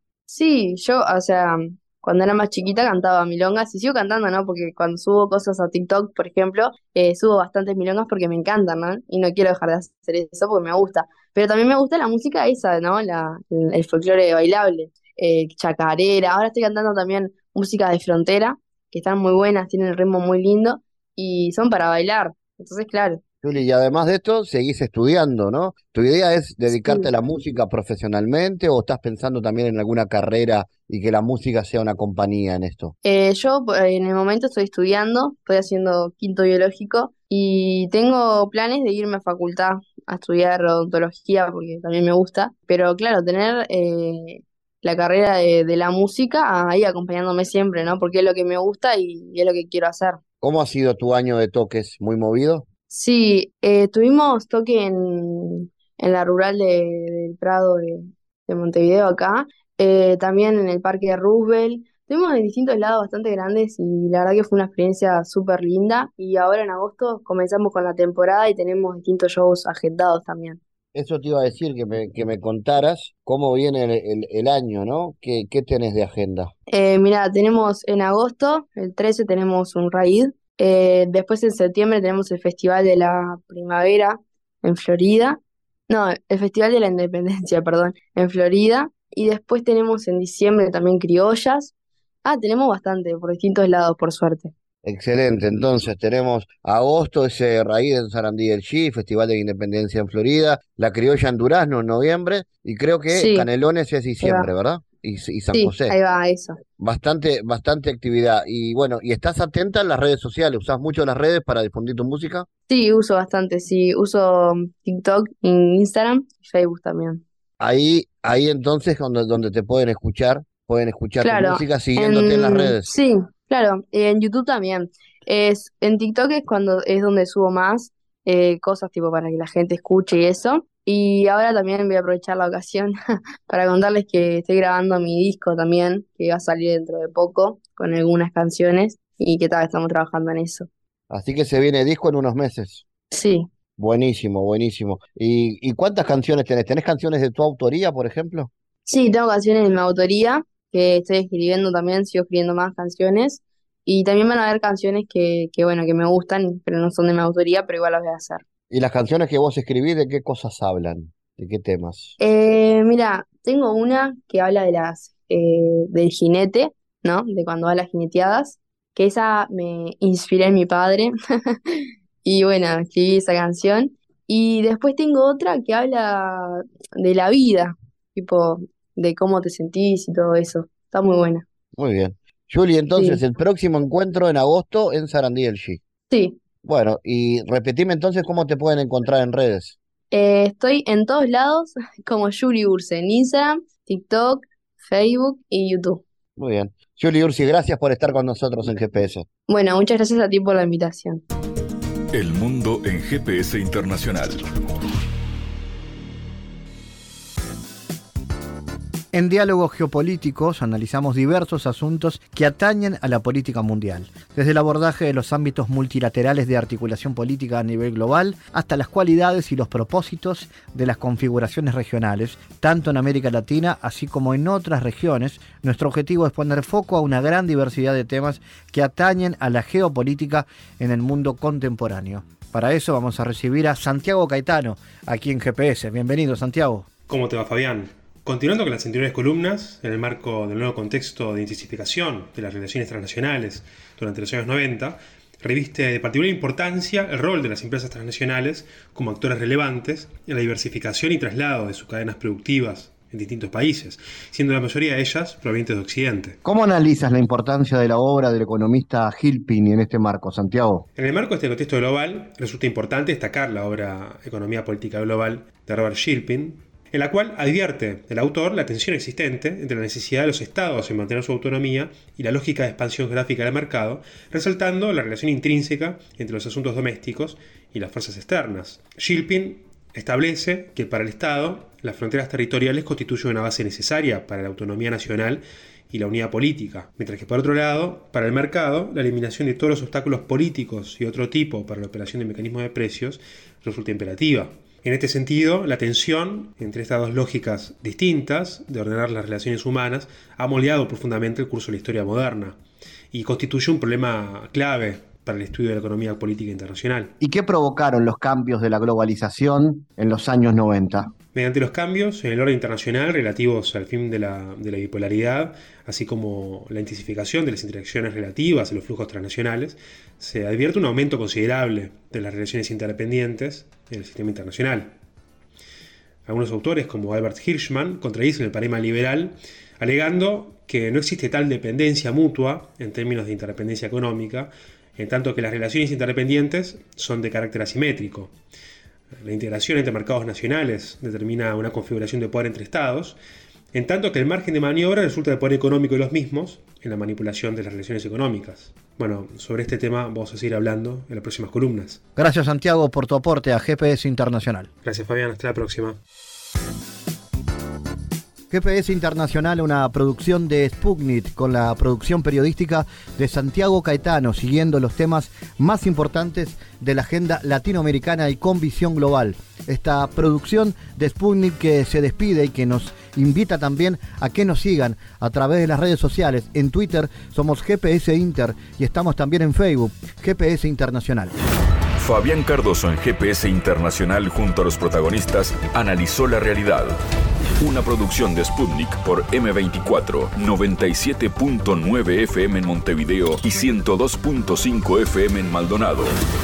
Sí, yo, o sea, cuando era más chiquita cantaba milongas y sigo cantando, ¿no? Porque cuando subo cosas a TikTok, por ejemplo, eh, subo bastantes milongas porque me encantan, ¿no? Y no quiero dejar de hacer eso porque me gusta. Pero también me gusta la música esa, ¿no? La, el folclore bailable, eh, chacarera. Ahora estoy cantando también música de frontera, que están muy buenas, tienen el ritmo muy lindo y son para bailar. Entonces, claro, Juli, y además de esto, seguís estudiando, ¿no? ¿Tu idea es dedicarte sí. a la música profesionalmente o estás pensando también en alguna carrera y que la música sea una compañía en esto? Eh, yo eh, en el momento estoy estudiando, estoy haciendo quinto biológico y tengo planes de irme a facultad a estudiar odontología porque también me gusta, pero claro, tener eh, la carrera de, de la música ahí acompañándome siempre, ¿no? Porque es lo que me gusta y, y es lo que quiero hacer. ¿Cómo ha sido tu año de toques? ¿Muy movido? Sí, eh, tuvimos toque en, en la rural de, del Prado de, de Montevideo acá, eh, también en el Parque de Roosevelt. Tuvimos en distintos lados bastante grandes y la verdad que fue una experiencia súper linda. Y ahora en agosto comenzamos con la temporada y tenemos distintos shows agendados también. Eso te iba a decir, que me, que me contaras cómo viene el, el- el año, ¿no? ¿Qué, qué tenés de agenda? Eh, mira, tenemos en agosto, el 13 tenemos un raid. Eh, después en septiembre tenemos el Festival de la Primavera en Florida. No, el Festival de la Independencia, perdón, en Florida. Y después tenemos en diciembre también criollas. Ah, tenemos bastante por distintos lados, por suerte. Excelente, entonces tenemos agosto, ese raíz en Sarandí del Chi, Festival de la Independencia en Florida, la criolla en Durazno en noviembre, y creo que Sí, Canelones es diciembre. ¿verdad? Y, y San Sí, José. ahí va eso. Bastante, bastante actividad. Y bueno, ¿y estás atenta en las redes sociales? ¿Usás mucho las redes para difundir tu música? Sí, uso bastante, sí. Uso TikTok, Instagram y Facebook también. Ahí, ahí entonces donde, donde te pueden escuchar, pueden escuchar tu música siguiéndote en las redes. sí, Claro, en YouTube también. Es, en TikTok es cuando es donde subo más eh, cosas tipo para que la gente escuche y eso. Y ahora también voy a aprovechar la ocasión para contarles que estoy grabando mi disco también, que va a salir dentro de poco, con algunas canciones, y que tal, estamos trabajando en eso. Así que se viene disco en unos meses. Sí. Buenísimo, buenísimo. ¿Y, y cuántas canciones tenés? ¿Tenés canciones de tu autoría, por ejemplo? Sí, tengo canciones de mi autoría, que estoy escribiendo también, sigo escribiendo más canciones. Y también van a haber canciones que, que, bueno, que me gustan, pero no son de mi autoría, pero igual las voy a hacer. ¿Y las canciones que vos escribís, de qué cosas hablan? ¿De qué temas? Eh, mira, tengo una que habla de las eh, del jinete, ¿no? De cuando va las jineteadas, que esa me inspiré en mi padre. Y bueno, escribí esa canción. Y después tengo otra que habla de la vida, tipo de cómo te sentís y todo eso. Está muy buena. Muy bien. Julie, entonces, Sí, el próximo encuentro en agosto en Sarandí el G. sí. Bueno, y repetime entonces cómo te pueden encontrar en redes. Eh, estoy en todos lados como Yuri Urse, en Instagram, TikTok, Facebook y YouTube. Muy bien. Julie Ursi, gracias por estar con nosotros en GPS. Bueno, muchas gracias a ti por la invitación. El mundo en GPS internacional. En Diálogos Geopolíticos analizamos diversos asuntos que atañen a la política mundial, desde el abordaje de los ámbitos multilaterales de articulación política a nivel global hasta las cualidades y los propósitos de las configuraciones regionales, tanto en América Latina así como en otras regiones. Nuestro objetivo es poner foco a una gran diversidad de temas que atañen a la geopolítica en el mundo contemporáneo. Para eso vamos a recibir a Santiago Caetano, aquí en GPS. Bienvenido, Santiago. ¿Cómo te va, Fabián? Continuando con las anteriores columnas, en el marco del nuevo contexto de intensificación de las relaciones transnacionales durante los años 90, reviste de particular importancia el rol de las empresas transnacionales como actores relevantes en la diversificación y traslado de sus cadenas productivas en distintos países, siendo la mayoría de ellas provenientes de Occidente. ¿Cómo analizas la importancia de la obra del economista Gilpin en este marco, Santiago? En el marco de este contexto global, resulta importante destacar la obra Economía Política Global de Robert Shilpin, en la cual advierte el autor la tensión existente entre la necesidad de los estados en mantener su autonomía y la lógica de expansión gráfica del mercado, resaltando la relación intrínseca entre los asuntos domésticos y las fuerzas externas. Shilpin establece que para el Estado las fronteras territoriales constituyen una base necesaria para la autonomía nacional y la unidad política, mientras que por otro lado, para el mercado, la eliminación de todos los obstáculos políticos y otro tipo para la operación de mecanismos de precios resulta imperativa. En este sentido, la tensión entre estas dos lógicas distintas de ordenar las relaciones humanas ha moldeado profundamente el curso de la historia moderna y constituye un problema clave para el estudio de la economía política internacional. ¿Y qué provocaron los cambios de la globalización en los años 90? Mediante los cambios en el orden internacional relativos al fin de la, bipolaridad, así como la intensificación de las interacciones relativas a los flujos transnacionales, se advierte un aumento considerable de las relaciones interdependientes en el sistema internacional. Algunos autores, como Albert Hirschman, contradicen el paradigma liberal, alegando que no existe tal dependencia mutua en términos de interdependencia económica, en tanto que las relaciones interdependientes son de carácter asimétrico. La integración entre mercados nacionales determina una configuración de poder entre estados, en tanto que el margen de maniobra resulta del poder económico de los mismos en la manipulación de las relaciones económicas. Bueno, sobre este tema vamos a seguir hablando en las próximas columnas. Gracias, Santiago, por tu aporte a GPS Internacional. Gracias, Fabián. Hasta la próxima. GPS Internacional, una producción de Sputnik con la producción periodística de Santiago Caetano, siguiendo los temas más importantes de la agenda latinoamericana y con visión global. Esta producción de Sputnik que se despide y que nos invita también a que nos sigan a través de las redes sociales. En Twitter somos GPS Inter y estamos también en Facebook, GPS Internacional. Fabián Cardoso en GPS Internacional junto a los protagonistas analizó la realidad. Una producción de Sputnik por M24, 97.9 FM en Montevideo y 102.5 FM en Maldonado.